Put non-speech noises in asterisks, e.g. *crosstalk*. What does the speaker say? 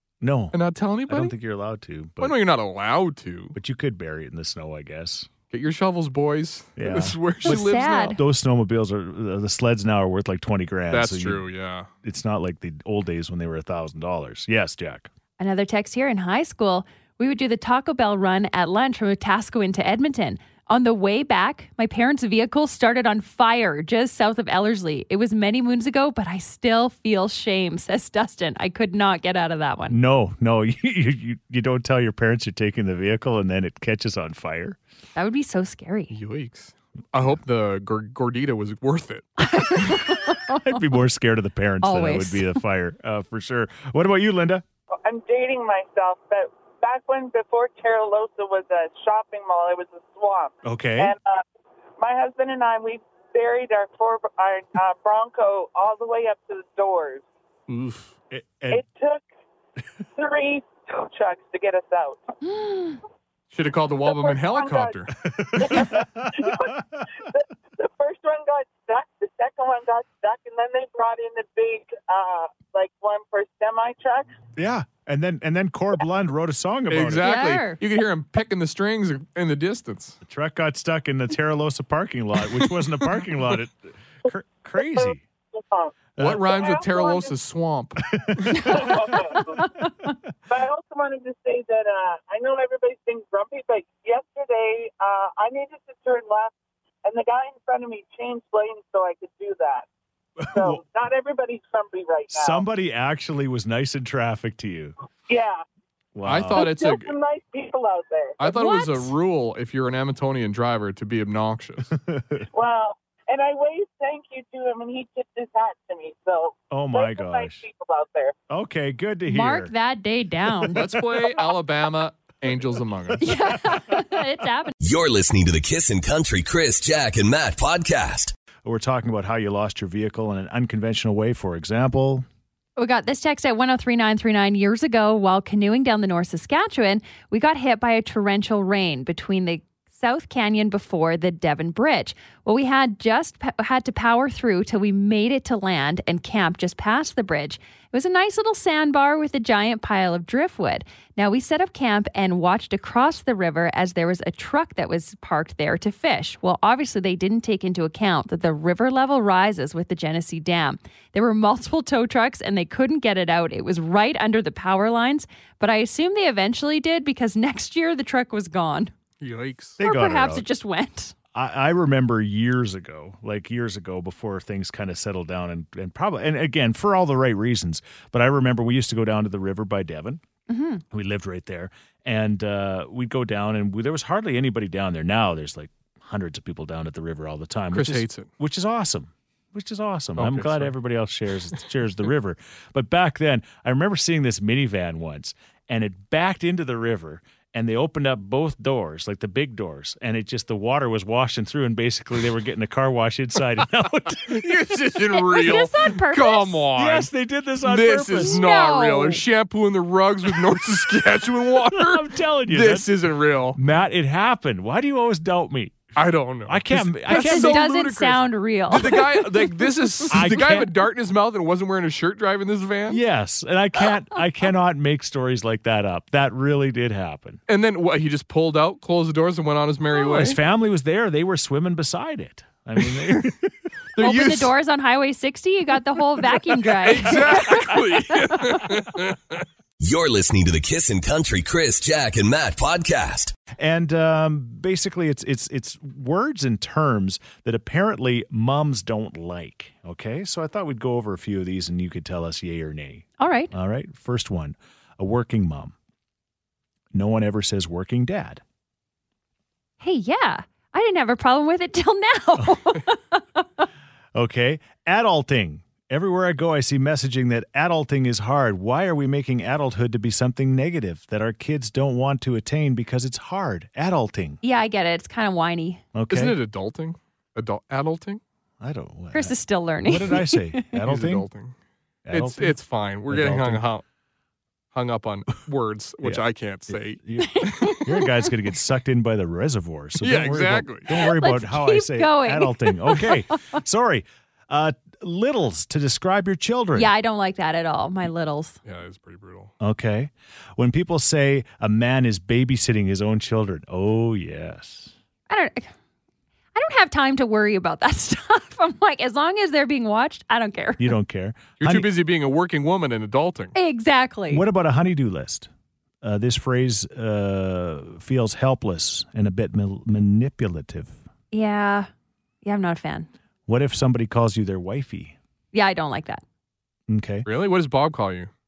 No, and not tell I anybody. don't think you're allowed to. well, But no, you're not allowed to. but you could bury it in the snow, I guess. Get your shovels, boys. Yeah. This is where she That's lives sad. now. Those snowmobiles are the sleds now are worth like twenty grand. That's so you- true. Yeah. It's not like the old days when they were a thousand dollars. Yes, Jack. Another text here in high school, we would do the Taco Bell run at lunch from Otaskwin to Edmonton. On the way back, my parents' vehicle started on fire just south of Ellerslie. It was many moons ago, but I still feel shame, says Dustin. I could not get out of that one. No, no, *laughs* you you, you don't tell your parents you're taking the vehicle and then it catches on fire. That would be so scary. Yikes. I hope the gor- gordita was worth it. I'd be more scared of the parents than I would Always. be the fire, uh, for sure. What about you, Linda? I'm dating myself, but back when before Terralosa was a shopping mall, it was a swamp. Okay. And uh, my husband and I, we buried our four our uh, Bronco all the way up to the doors. Oof. A- It And took three tow trucks to get us out. *laughs* Should have called the Wabaman helicopter. *laughs* The first one got stuck. The second one got stuck, and then they brought in the big, uh, like one for semi trucks. yeah, and then and then Corb Lund wrote a song about it. exactly. Yeah. You could hear him picking the strings in the distance. The truck got stuck in the Terralosa parking lot, which wasn't a parking lot. It, cr- crazy. Uh, What rhymes with I also wanted- Terralosa Swamp? but I also wanted to say that uh, I know everybody's being grumpy, but yesterday uh, I needed to turn left, and the guy in front of me changed lanes so I could do that. So *laughs* Well- not everybody's grumpy right now. Somebody actually was nice in traffic to you. yeah, Wow. I thought it's still a. some nice people out *laughs* there. I thought it was a What? rule if you're an Amatonian driver to be *laughs* obnoxious. Wow. And I waved thank you to him, and he tipped his hat to me. So Oh my there's some nice gosh. people out there. Okay, good to hear. Mark that day down. Let's play Alabama Angels Among Us. *laughs* yeah, it's happening. You're listening to the Kissin' Country Chris, Jack, and Matt podcast. We're talking about how you lost your vehicle in an unconventional way, for example. We got this text at 103939 years ago while canoeing down the North Saskatchewan. We got hit by a torrential rain between the South Canyon before the Devon Bridge. Well, we had just p- had to power through till we made it to land and camp just past the bridge. It was a nice little sandbar with a giant pile of driftwood. Now we set up camp and watched across the river as there was a truck that was parked there to fish. Well, obviously they didn't take into account that the river level rises with the Genesee Dam. There were *laughs* multiple tow trucks and they couldn't get it out. It was right under the power lines, but I assume they eventually did because *laughs* next year the truck was gone. *laughs* Yikes. They or got her perhaps out. it just went. I, I remember years ago, like years ago, before things kind of settled down, and, and probably, and again, for all the right reasons. But I remember we used to go down to the river by Devon. Mm-hmm. We lived right there, and uh, we'd go down, and we, there was hardly anybody down there. Now there's like hundreds of people down at the river all the time. Chris which is, hates it. which is awesome. Which is awesome. I'm Okay, glad sorry. everybody else *laughs* shares shares the river. But back then, I remember seeing this minivan once, and it backed into the river, and they opened up both doors, like the big doors, and it just the water was washing through, and basically they were getting a car wash inside and *laughs* out. *laughs* this isn't Was real. this on purpose? Come on. yes, they did this on this purpose. *laughs* is not No. real. They're shampooing the rugs with North *laughs* Saskatchewan water. *laughs* I'm telling you, this that- isn't real. Matt. It happened. Why do you always doubt me? I don't know. I can't. This- I This can't. so doesn't ludicrous. sound real. Did the guy like this is *laughs* I the guy have a can't- dart in his mouth and wasn't wearing a shirt driving this van? Yes, and I can't. I cannot make stories like that up. That really did happen. And then what? He just pulled out, closed the doors, and went on his merry Oh, way. His family was there. They were swimming beside it. I mean, they, They're Open the used- doors on Highway 60, you got the whole vacuum drive. *laughs* *laughs* Exactly. You're listening to the Kissin' Country Chris, Jack, and Matt podcast. and um, basically, it's it's it's words and terms that apparently moms don't like. Okay, so I thought we'd go over a few of these, and you could tell us yay or nay. All right. All right, first one: a working mom. No one ever says working dad. Hey, yeah. I didn't have a problem with it till now. *laughs* Okay, adulting. Everywhere I go, I see messaging that adulting is hard. Why are we making adulthood to be something negative that our kids don't want to attain because it's hard? Adulting. yeah, I get it. It's kind of whiny. Okay. Isn't it adulting? Adult adulting? I don't. what- Chris is still learning. What did I say? *laughs* He's Adulting. adulting. It's Adulting? it's fine. We're getting hung Adulting. up hung up on *laughs* words, which Yeah. I can't say. *laughs* You, your guy's gonna get sucked in by the reservoir. So Yeah, don't worry about- exactly. don't worry about Let's how I keep say going. adulting. *laughs* Okay, sorry. Uh, littles to describe your children. Yeah, I don't like that at all. My littles. Yeah, it's pretty brutal. Okay. When people say a man is babysitting his own children, oh yes. I don't I don't have time to worry about that *laughs* stuff. I'm like, as long as they're being watched, I don't care. You don't care. *laughs* You're Honey- too busy being a working woman and adulting. Exactly. What about a honeydew list? Uh, this phrase uh, feels helpless and a bit ma- manipulative. yeah. Yeah, I'm not a fan. What if somebody calls you their wifey? Yeah, I don't like that. Okay. Really? What does Bob call you?